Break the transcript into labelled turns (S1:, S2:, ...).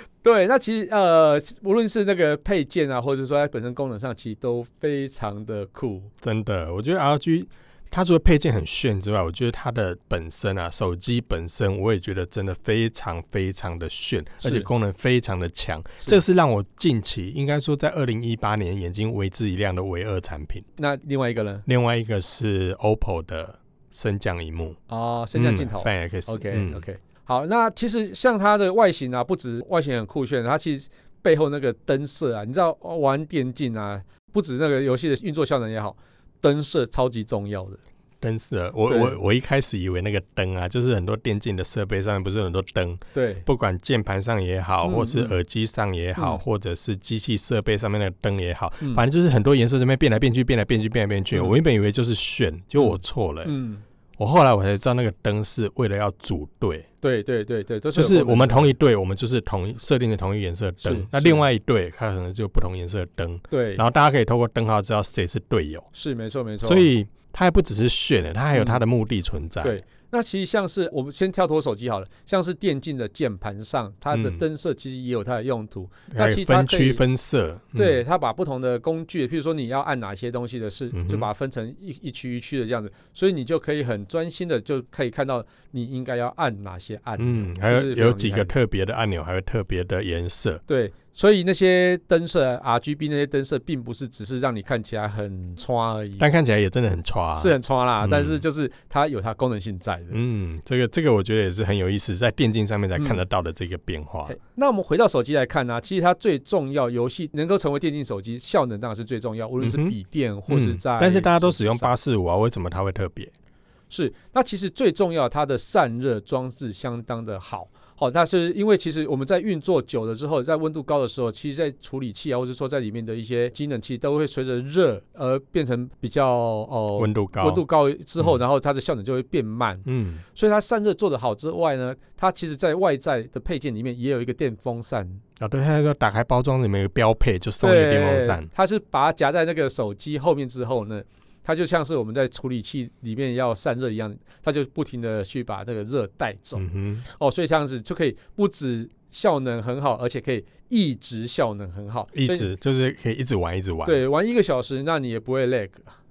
S1: 对，那其实呃，无论是那个配件啊，或者说它本身功能上，其实都非常的酷。
S2: 真的，我觉得 RG 它除了配件很炫之外，我觉得它的本身啊，手机本身我也觉得真的非常非常的炫，
S1: 是
S2: 而且功能非常的强。
S1: 是
S2: 这是让我近期应该说在二零一八年眼睛为之一亮的唯二产品。
S1: 那另外一个呢？
S2: 另外一个是 OPPO 的升降荧幕，
S1: 啊、升降镜头。
S2: 嗯 Fan X。
S1: OK、
S2: 嗯
S1: OK，好，那其实像它的外形啊，不止外形很酷炫，它其实背后那个灯色啊，你知道玩电竞啊，不止那个游戏的运作效能也好，灯色超级重要的。
S2: 灯是啊，我
S1: 对
S2: 我我一开始以为那个灯啊，就是很多电竞的设备上面不是有很多灯，
S1: 对，
S2: 不管键盘上也好，
S1: 嗯
S2: 或是耳机上也好，
S1: 嗯
S2: 或者是机器设备上面那个灯也好，
S1: 嗯
S2: 反正就是很多颜色这边变来变去，变来变去，变来变去。
S1: 嗯
S2: 我原本以为就是炫，结果我错了欸、
S1: 嗯，
S2: 我后来我才知道那个灯是为了要组队，
S1: 对对对对，都是
S2: 就
S1: 有
S2: 是
S1: 功
S2: 我
S1: 能
S2: 们
S1: 的
S2: 同一队，我们就是同一设定的同一颜色的灯
S1: 是，
S2: 那
S1: 是
S2: 另外一队它可能就不同颜色的灯，
S1: 对
S2: 然，后大家可以透过灯号知道谁是队友，
S1: 是没错没错。
S2: 所以它还不只是炫的，它还有它
S1: 嗯
S2: 的目的存在。
S1: 对那其实像是我们先跳脱手机好了，像是电竞的键盘上，它的
S2: 嗯
S1: 灯色其实也有它的用途。
S2: 还
S1: 那
S2: 有
S1: 其实它
S2: 分
S1: 可以
S2: 区分色，嗯
S1: 对，它把不同的工具，譬如说你要按哪些东西的事，
S2: 嗯哼
S1: 就把它分成一一区一区的这样子，所以你就可以很专心的就可以看到你应该要按哪些按钮。
S2: 嗯，还有
S1: 这是非常
S2: 有几
S1: 厉害
S2: 个
S1: 的
S2: 特别的按钮，还有特别的颜色，
S1: 对，所以那些灯色 RGB 那些灯色，并不是只是让你看起来很穿而已，
S2: 但看起来也真的很差、
S1: 是很穿啦、
S2: 嗯
S1: 但是就是它有它功能性在的。
S2: 嗯，这个这个我觉得也是很有意思，在电竞上面才看得到的这个变
S1: 嗯
S2: 化。嗯
S1: 嘿那我们回到手机来看呢、啊其实它最重要，游戏能够成为电竞手机，效能当然是最重要，无论是
S2: 嗯哼
S1: 笔电或是在手
S2: 嗯
S1: 机上、
S2: 但是大家都使用八四五啊，为什么它会特别？
S1: 是，那其实最重要，它的散热装置相当的好。好，那是因为其实我们在运作久了之后，在温度高的时候，其实在处理器啊，或者说在里面的一些机能器，都会随着热而变成比较哦
S2: 温度高，
S1: 温度高之后，
S2: 嗯
S1: 然后它的效能就会变慢。
S2: 嗯
S1: 所以它散热做得好之外呢，它其实在外在的配件里面也有一个电风扇，
S2: 啊，对，它说打开包装里面有标配，就送一个电风扇
S1: 对。它是把它夹在那个手机后面之后呢，它就像是我们在处理器里面要散热一样，它就不停的去把那个热带走。
S2: 嗯哼，
S1: 哦，所以这样子就可以不止效能很好，而且可以一直效能很好，
S2: 一
S1: 所以
S2: 直就是可以一直玩，一直玩。，
S1: 对玩一个小时，那你也不会累，